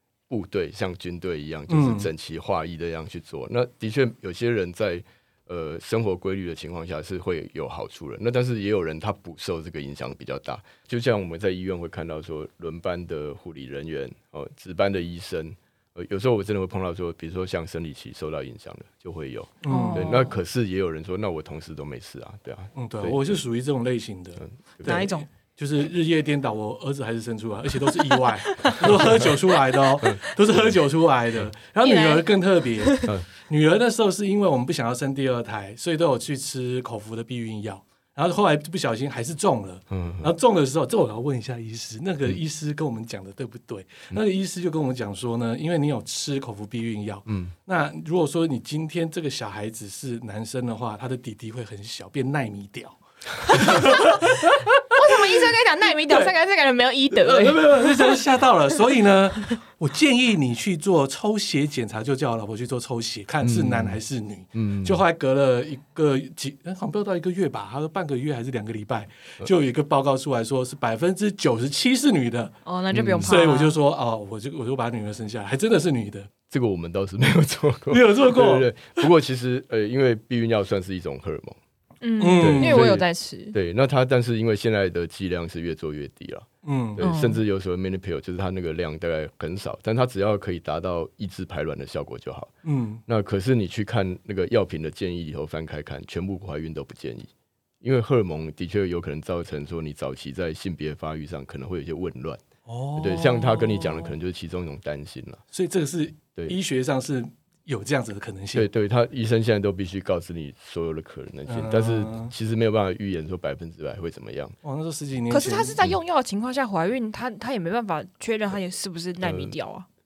部队、像军队一样，就是整齐划一的样去做。嗯、那的确有些人在。呃，生活规律的情况下是会有好处的。那但是也有人他不受这个影响比较大，就像我们在医院会看到说，轮班的护理人员哦，值班的医生，呃，有时候我真的会碰到说，比如说像生理期受到影响的就会有。嗯，对。那可是也有人说，那我同事都没事啊，对啊。嗯，对，我是属于这种类型的。哪一种？就是日夜颠倒，我儿子还是生出来，而且都是意外，都喝酒出来的哦，都是喝酒出来的。然后女儿更特别，女儿那时候是因为我们不想要生第二胎，所以都有去吃口服的避孕药。然后后来不小心还是中了，然后中的时候，这我要问一下医师，那个医师跟我们讲的对不对？那个医师就跟我们讲说呢，因为你有吃口服避孕药，嗯，那如果说你今天这个小孩子是男生的话，他的弟弟会很小，变耐米屌。为什么医生跟你讲奈米屌三个字，感觉没有医德？没有没有，那时候吓到了。所以呢，我建议你去做抽血检查，就叫我老婆去做抽血，看是男还是女。嗯，就后来隔了一个几，好像不到一个月吧，他说半个月还是两个礼拜，就有一个报告出来说是百分之九十七是女的。哦，那就不用怕。所以我就说哦，我就我就把女儿生下来，还真的是女的。这个我们倒是没有做过，没有做过。对对对。不过其实呃，因为避孕药算是一种荷尔蒙。嗯，对，因为我有在吃。对，那他但是因为现在的剂量是越做越低了，嗯，对，甚至有时候 mini pill 就是它那个量大概很少，但它只要可以达到抑制排卵的效果就好。嗯，那可是你去看那个药品的建议以后翻开看，全部怀孕都不建议，因为荷尔蒙的确有可能造成说你早期在性别发育上可能会有些紊乱。哦，对，像他跟你讲的，可能就是其中一种担心了。所以这个是对医学上是。有这样子的可能性，对，对他医生现在都必须告诉你所有的可能性，嗯、但是其实没有办法预言说百分之百会怎么样。哦，那时候十几年，可是他是在用药的情况下怀孕，他他也没办法确认他也是不是耐米掉啊。